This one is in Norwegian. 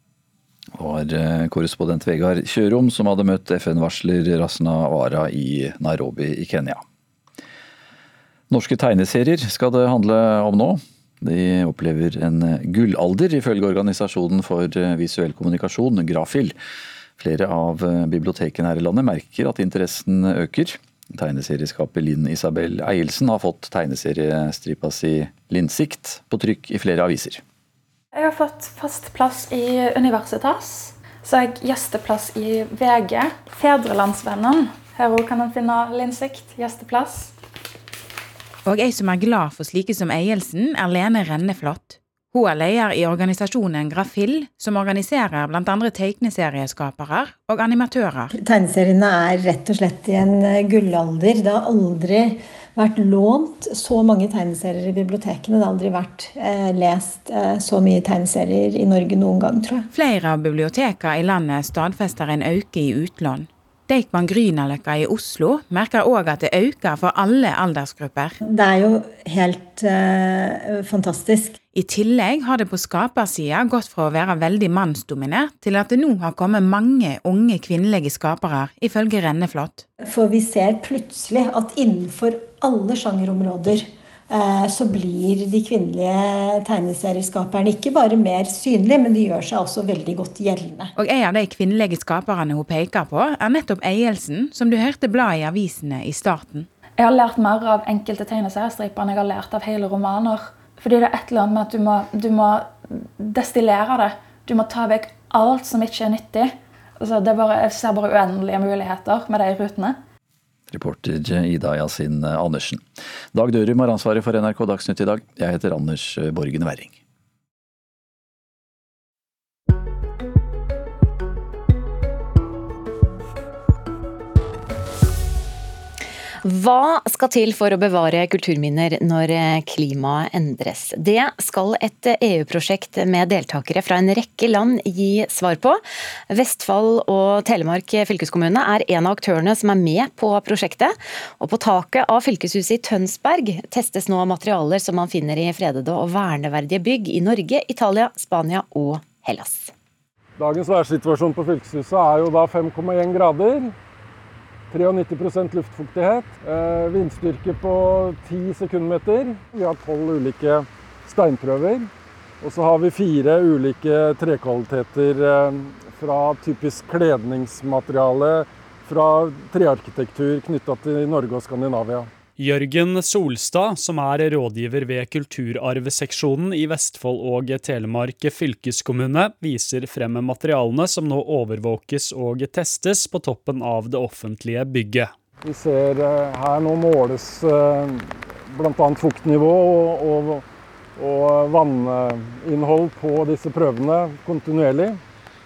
var eh, korrespondent Vegard Kjørom som hadde møtt FN-varsler Rasna Wara i Nairobi i Kenya. Norske tegneserier skal det handle om nå. De opplever en gullalder, ifølge Organisasjonen for visuell kommunikasjon, Grafil. Flere av bibliotekene her i landet merker at interessen øker. Tegneserieskaper Linn Isabel Eielsen har fått tegneseriestripa si Linnsikt på trykk i flere aviser. Jeg har fått fast plass i Universitas. Så har jeg gjesteplass i VG. Fedrelandsvennen. Her òg kan en finne innsikt. Gjesteplass. Og ei som er glad for slike som Eielsen, er Lene Renneflott. Hun er leder i organisasjonen Grafill, som organiserer bl.a. tegneserieskapere og animatører. Tegneseriene er rett og slett i en gullalder. Det har aldri vært lånt så mange tegneserier i bibliotekene. Det har aldri vært eh, lest eh, så mye tegneserier i Norge noen gang, tror jeg. Flere av bibliotekene i landet stadfester en øke i utlån. Deichman Grünerløkka i Oslo merker òg at det øker for alle aldersgrupper. Det er jo helt uh, fantastisk. I tillegg har det på skapersida gått fra å være veldig mannsdominert til at det nå har kommet mange unge kvinnelige skapere, ifølge Renneflott. For vi ser plutselig at innenfor alle sjangerområder så blir de kvinnelige tegneserieskaperne ikke bare mer synlige, men de gjør seg også veldig godt gjeldende. Og En av de kvinnelige skaperne hun peker på, er nettopp Eielsen, som du hørte blad i avisene i starten. Jeg har lært mer av enkelte tegneseriestriper enn jeg har lært av hele romaner. Fordi det er et eller annet med at du må, du må destillere det. Du må ta vekk alt som ikke er nyttig. Altså, er bare, jeg ser bare uendelige muligheter med de rutene. Reporter Ida Yasin Andersen. Dag Dørum har ansvaret for NRK Dagsnytt i dag. Jeg heter Anders Borgen Werring. Hva skal til for å bevare kulturminner når klimaet endres? Det skal et EU-prosjekt med deltakere fra en rekke land gi svar på. Vestfold og Telemark fylkeskommune er en av aktørene som er med på prosjektet. Og på taket av fylkeshuset i Tønsberg testes nå materialer som man finner i fredede og verneverdige bygg i Norge, Italia, Spania og Hellas. Dagens værsituasjon på fylkeshuset er jo da 5,1 grader. 93 luftfuktighet. Eh, vindstyrke på 10 sekundmeter. Vi har tolv ulike steinprøver. Og så har vi fire ulike trekvaliteter eh, fra typisk kledningsmateriale fra trearkitektur knytta til Norge og Skandinavia. Jørgen Solstad, som er rådgiver ved kulturarvseksjonen i Vestfold og Telemark fylkeskommune, viser frem materialene som nå overvåkes og testes på toppen av det offentlige bygget. Vi ser eh, her nå måles eh, bl.a. fuktnivå og, og, og vanninnhold på disse prøvene kontinuerlig.